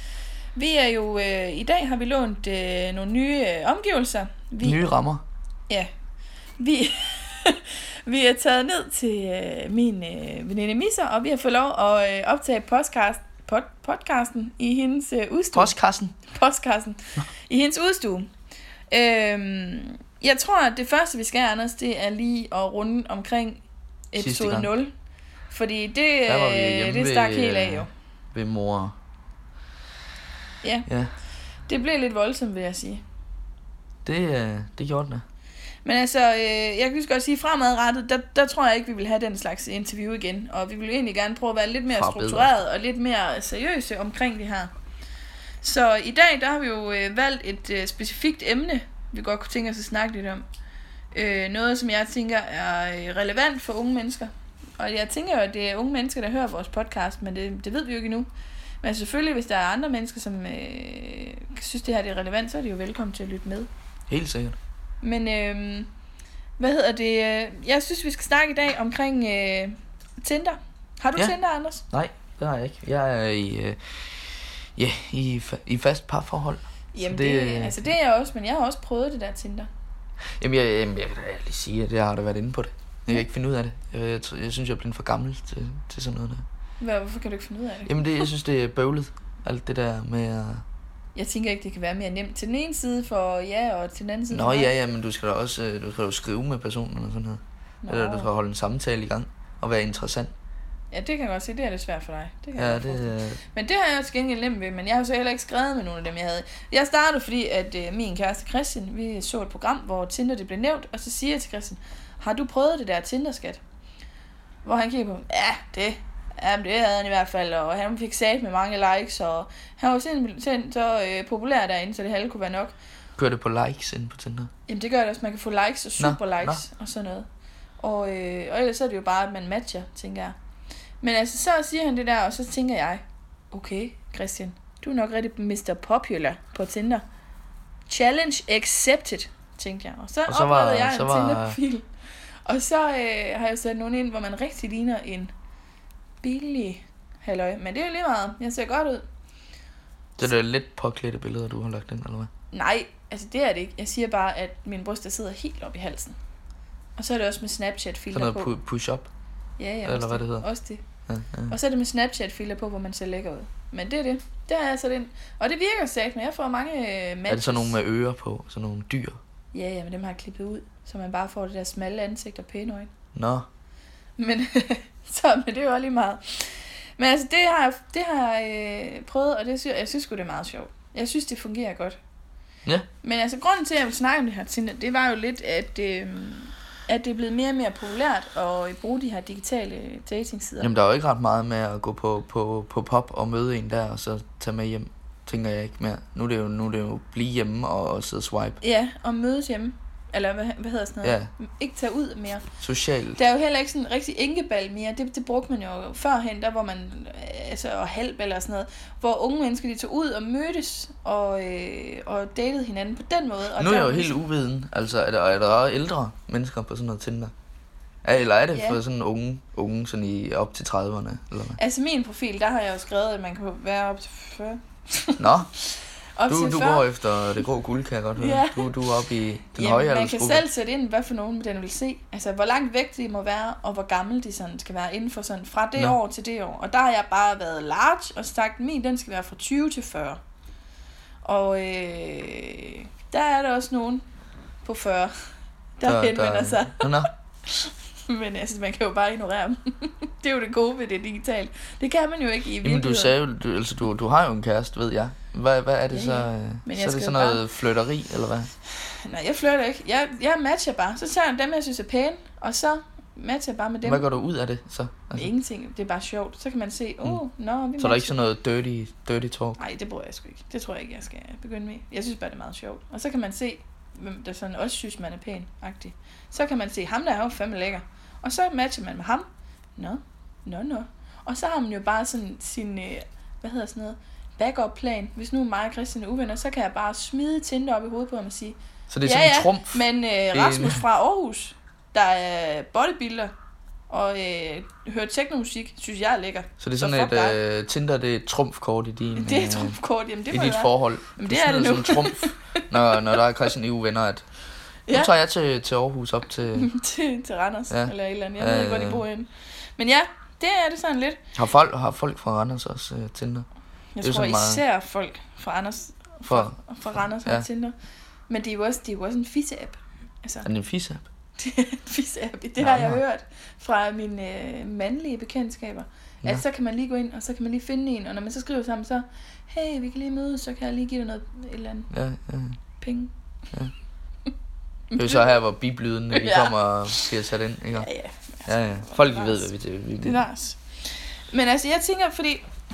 Vi er jo øh, i dag har vi lånt øh, nogle nye øh, omgivelser. Vi Nye rammer. ja. Vi vi er taget ned til øh, min øh, veninde Misser, og vi har fået lov at øh, optage podcast pod, podcasten i hendes øh, udstue. Postkassen. Postkassen. I hendes udstue. Øhm, jeg tror, at det første, vi skal, Anders, det er lige at runde omkring Sidste episode gang. 0. Fordi det, Der var vi hjemme øh, det stak ved, helt af øh, jo. Ved mor. Ja. Ja, Det blev lidt voldsomt, vil jeg sige. det, øh, det gjorde den. da. Men altså, øh, jeg kan lige så godt sige, fremadrettet, der, der tror jeg ikke, vi vil have den slags interview igen. Og vi vil egentlig gerne prøve at være lidt mere Fra bedre. struktureret og lidt mere seriøse omkring det her. Så i dag, der har vi jo øh, valgt et øh, specifikt emne, vi godt kunne tænke os at snakke lidt om. Øh, noget, som jeg tænker er øh, relevant for unge mennesker. Og jeg tænker jo, at det er unge mennesker, der hører vores podcast, men det, det ved vi jo ikke endnu. Men selvfølgelig, hvis der er andre mennesker, som øh, synes, det her det er relevant, så er de jo velkommen til at lytte med. Helt sikkert. Men øhm, hvad hedder det? øh, Jeg synes, vi skal snakke i dag omkring øh, Tinder. Har du Ja. ja. Tinder, Anders? Nej, det har jeg ikke. Jeg er i, øh, ja, i, fa- i fast parforhold. Jamen, Så det, det, det, øh, altså, det er jeg også, men jeg har også prøvet det der Tinder. Jamen, jeg, jamen, jeg kan da lige sige, at jeg har da været inde på det. Jeg kan ikke finde ud af det. Jeg, jeg, tr- jeg synes, jeg er blevet for gammel til, til sådan noget der. Hvad, hvorfor kan du ikke finde ud af det? Jamen, det, jeg synes, det er bøvlet. Alt det der med... Øh, Jeg tænker ikke, det kan være mere nemt til den ene side for ja, og til den anden side Nå for nej. ja, ja, men du skal da også øh, du skal jo skrive med personen og sådan noget. Nå. Eller du skal holde en samtale i gang og være interessant. Ja, det kan jeg godt se. Det er lidt svært for dig. Det kan jeg Ja, godt det, forestille øh, mig. Men det har jeg også gengæld nemt ved, men jeg har så heller ikke skrevet med nogen af dem, jeg havde. Jeg startede, fordi at øh, min kæreste Christian, vi så et program, hvor Tinder det blev nævnt, og så siger jeg til Christian, har du prøvet det der Tinder-skat? Hvor han kigger på, ja, det, ja, det havde han i hvert fald, og han fik sat med mange likes, og han var simpelthen så øh, populær derinde, så det halve kunne være nok. kører det på likes inde på Tinder. Jamen det gør det også, man kan få likes og Nå, super likes og sådan noget. Og, øh, og ellers er det jo bare, at man matcher, tænker jeg. Men altså, så siger han det der, og så tænker jeg, okay, Christian, du er nok rigtig Mr. Popular på Tinder. Challenge accepted, tænkte jeg. Og så, Og og så så var- oprettede jeg en så var- Tinder-profil. Og så øh, har jeg sat nogen ind, hvor man rigtig ligner en billig halløj. Men det er jo lige meget. Jeg ser godt ud. Så det er lidt påklædte billeder, du har lagt ind, eller hvad? Nej, altså det er det ikke. Jeg siger bare, at mine bryster sidder helt op i halsen. Og så er det også med Snapchat-filter Sådan på. noget pu- push-up. ja, ja, eller også hvad det hedder. Også det. Ja, Og så er det med Snapchat-filter på, hvor man ser lækker ud. Men det er det. Der er jeg sat ind. Og det virker sagt, men jeg får mange øh, matches. Er det sådan nogle med ører på? Sådan nogle dyr? Ja, ja, men dem har jeg klippet ud. Så man bare får det der smalle ansigt og pæne øjne. Nå, Men, så, men det er jo også lige meget. Men altså, det har jeg, det har jeg øh, prøvet, og det synes, jeg synes sgu, det er meget sjovt. Jeg synes, det fungerer godt. Ja. Men altså, grunden til, at jeg ville snakke om det her Tinder, det var jo lidt, at, øh, at det er blevet mere og mere populært at øh, bruge de her digitale datingsider. jamen der er jo ikke ret meget med at gå på, på, på pop og møde en der, og så tage med hjem, tænker jeg ikke mere. Nu er det jo, nu er det jo blive hjemme og, og sidde og swipe. Ja, og mødes hjemme. Eller hvad, hvad hedder sådan noget? Ja. Ikke tage ud mere. Socialt. Der er jo heller ikke sådan en rigtig enkebal mere. Det, det brugte man jo førhen, der hvor man, øh, altså, og halv eller sådan noget, hvor unge mennesker, de tog ud og mødtes og, øh, og datede hinanden på den måde. Og Nu er jeg der- jo helt uviden. Altså, er der, er der også ældre mennesker på sådan noget Tinder? Er- Eller er det Ja. for sådan unge, unge sådan i op til 30'erne? Eller hvad? Altså min profil, der har jeg jo skrevet, at man kan være op til 40. Nå, Op du, til du 40. går efter det grå guld, kan jeg godt høre. Ja. Du, du er oppe i den Jamen, høje man kan aldersgruppe. selv sætte ind, hvad for nogen den vil se. Altså, hvor langt væk de må være, og hvor gammel de sådan skal være inden for sådan fra det Nå. Nå. år til det år. Og der har jeg bare været large og sagt, min den skal være fra 20 til 40. Og øh, der er der også nogen på 40, der, der henvender der... sig. Nå, nå. Men altså, man kan jo bare ignorere dem. det er jo det gode ved det digitalt. Det kan man jo ikke i Jamen, du virkeligheden. sagde jo, du, altså, du, du har jo en kæreste, ved jeg. Hvad, hvad er det Ja, så? ja. øh, Men så jeg er det skal sådan jo noget fløtteri, eller hvad? Nej, jeg flytter ikke. Jeg, jeg matcher bare. Så tager jeg dem, jeg synes er pæne, og så matcher jeg bare med dem. Hvad går du ud af det så? Altså, Mm. Ingenting. Det er bare sjovt. Så kan man se, åh, oh, nå, vi så er der ikke sådan noget dirty, dirty talk? Nej, det bruger jeg sgu ikke. Det tror jeg ikke, jeg skal begynde med. Jeg synes bare, det er meget sjovt. Og så kan man se, hvem der sådan også synes, man er pæn -agtig. Så kan man se, ham der er jo fandme lækker. Og så matcher man med ham. Nå, nå, nå. Og så har man jo bare sådan sin, øh, hvad hedder sådan noget, backup plan. Hvis nu mig og Christian er uvenner, så kan jeg bare smide Tinder op i hovedet på ham og sige, Så det er sådan en trumf? men øh, er Rasmus en- fra Aarhus, der er bodybuilder, og øh, høre teknomusik, synes jeg er lækker. Så det er Så sådan, fuck at uh, Tinder, det er et trumfkort i din... Det er et øh, trumfkort, jamen det i må dit det være. forhold. Jamen, Du det er det smider nu. Som trumf, når, når der er Christian EU venner, at nu Ja. tager jeg til, til Aarhus op til... til, til Randers ja. Ja. eller et eller andet. Jeg Ja, ved ja, ikke, hvor de ja. bor henne. Men ja, det er det sådan lidt. Har folk, har folk fra Randers også uh, Tinder? Jeg Det er tror sådan meget- især folk fra Anders For fra Randers Ja. har Tinder. Men det er jo også, det er jo også en fisse-app. Altså, er det en fisse det er en fisse-app. Det har Nå, jeg nå. hørt fra mine øh, mandlige bekendtskaber. Nå. At så kan man lige gå ind, og så kan man lige finde en. Og når man så skriver sammen, så... Hey, vi kan lige mødes, så kan jeg lige give dig noget, et eller andet Ja, ja. penge. Det er jo så her, hvor biblyden de Ja. kommer og bliver sat ind, ikke? Ja, ja. Ja, ja. Folk de ved, hvad vi, det, vi, Det er Lars. Men altså, jeg tænker, fordi...